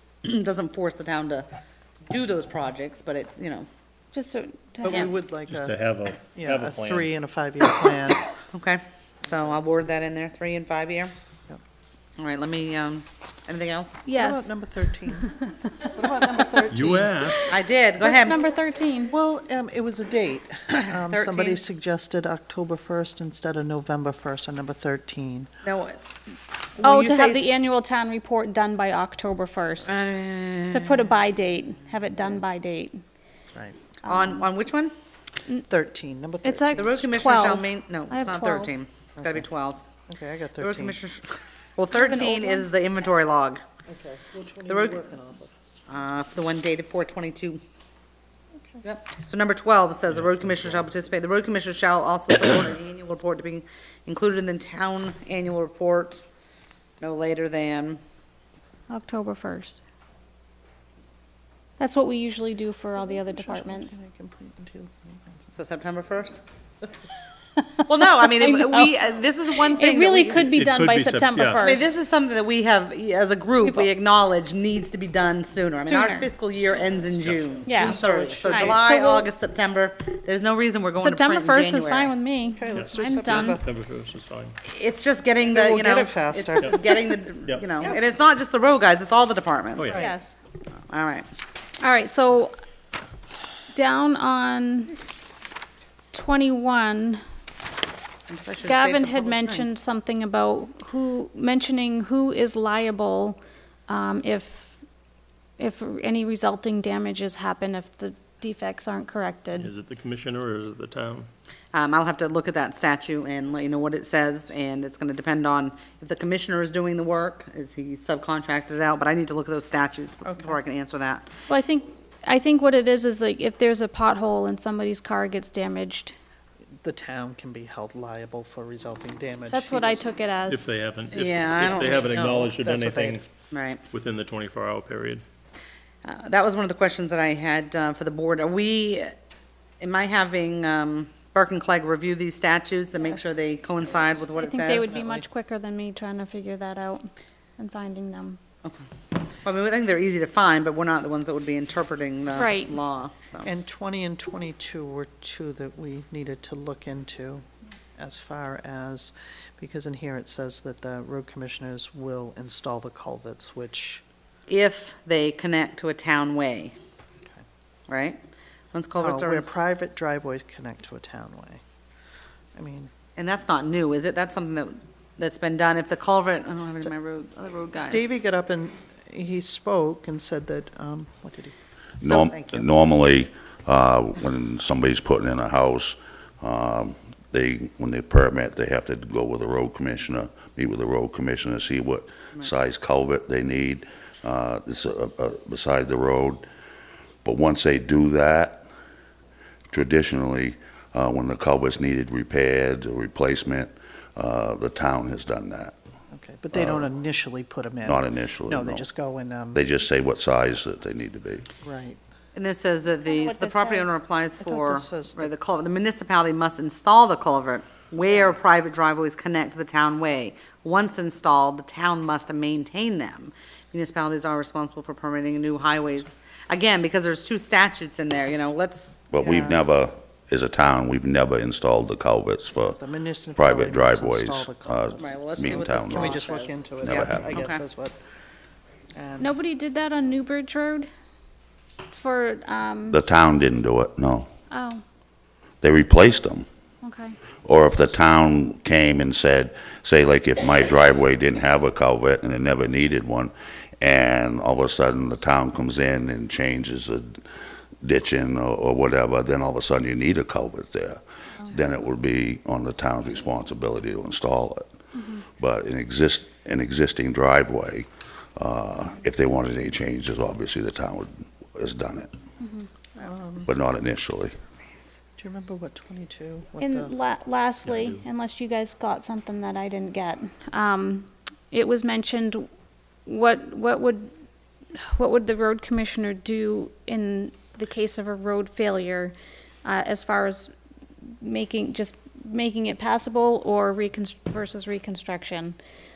doesn't force the town to do those projects, but it, you know, Just to, to But we have- would like just to a, have a, have yeah, a a plan. three and a five-year plan. okay? So I'll word that in there, three and five year. Yep. All right, let me, um, anything else? What about yes. number 13? What about number 13? You asked, I did, go What's ahead. number 13? Well, um, it was a date. Um, Somebody 13. suggested October 1st instead of November 1st on number 13. No, uh, Oh, when you to have say the s- annual town report done by October 1st. uh, To put a by date, have it done by date. Right. On, on which one? 13, number 13. It's like The road commissioner shall 12. main, no, I it's have not 12. thirteen, it's gotta be twelve. Okay, I got The road 13. commissioner, sh- well, an old thirteen is the inventory log, Okay, which one The are you road- working off of? uh, for the one dated four twenty-two. Yep, so number twelve says the road commissioner shall participate, the road commissioner shall also support an annual report to be included in the town annual report no later than, October 1st. That's what we usually do for all the other departments. so September first? Well, no, I mean, I if know. we, uh, this is one thing It that really we- could be It done could by be Sep- September yeah. I mean, 1st. this is something that we have, as a group, we We've- acknowledge needs to be done sooner. I mean, our Sooner. fiscal year ends in June. Yeah. June 30th. So Right. July, So we'll- August, September, there's no reason we're going to print September in 1st is fine January. with me. Okay, let's do I'm done. September. September first is fine. It's just getting the, we'll you get know, it it's faster. just getting the, Yep. you know, and it's not just the road guys, it's all the Oh, departments. yeah. Yes. All right. All right, so down on I 21, guess I should've saved Gavin the had public hearing. mentioned something about who, mentioning who is liable um, if, if any resulting damages happen if the defects aren't corrected. Is it the commissioner or is it the town? Um, I'll have to look at that statute and let you know what it says, and it's gonna depend on if the commissioner is doing the work, is he subcontracted it out, but I need to look at those statutes before I can answer that. Well, I think, I think what it is, is like if there's a pothole and somebody's car gets damaged, The town can be held liable for resulting damage. that's He what I doesn't- took it If as. they haven't, if, Yeah, I if don't they haven't know. acknowledged That's what they- anything Right. within the twenty-four hour period. Uh, That was one of the questions that I had uh, for the board. Are we, am I having um, Burke and Clegg review these statutes and make sure Yes. they coincide with what I it think they would says? be much quicker than me trying to figure that out and finding them. I mean, I think they're easy to find, but we're not the ones that would be interpreting the Right. law, so. And 20 and 22 were two that we needed to look into as far as, because in here it says that the road commissioners will install the culverts, which, If they connect to a town way, right? Once oh, culverts are, where ins- private driveways connect to a townway. I mean, and that's not new, is it? That's something that, that's been done. If the culvert, I don't have any of my road, other road guys. Davey got up and he spoke and said that, um, what did he, So, Norm- thank you. Normally, uh, when somebody's putting in a house, um, they, when they permit, they have to go with the road commissioner, meet with the road commissioner, see what size culvert they need uh, this, uh, uh, beside the road. But once they do that, traditionally, uh, when the culvert's needed repaired or replacement, uh, the town has done that, okay, but they don't initially put them in. Uh, not initially, No, no. they just go and, um, They just say what size that they need to be. right. And this says that the, what the this property says. owner applies I thought for, this says right, that- the culvert, the municipality must install the culvert where private driveways connect to the town way. Once installed, the town must maintain them. Municipalities are responsible for permitting new highways. Again, because there's two statutes in there, you know, let's, But Yeah. we've never, as a town, we've never installed the culverts for The municipality private must install driveways. the uh, culverts. Right, well, let's see meeting what this town Can we law roads. just look says. into it? Never That's- I happened. guess Okay. that's what. and- Nobody did that on Newbridge Road for, um, The town didn't do it, no. oh, They replaced them. okay. Or if the town came and said, say like if my driveway didn't have a culvert and it never needed one, and all of a sudden the town comes in and changes the ditching or, or whatever, then all of a sudden you need a culvert there. Then it would be on the town's responsibility to install it. But an exist, an existing driveway, uh, if they wanted any changes, obviously the town would, has done it. But not initially. um, Do you remember what 22, what And the, la- lastly, unless you guys got something that I didn't get, um, it was mentioned, what, what would, what would the road commissioner do in the case of a road failure? Uh, as far as making, just making it passable or reconst- versus reconstruction?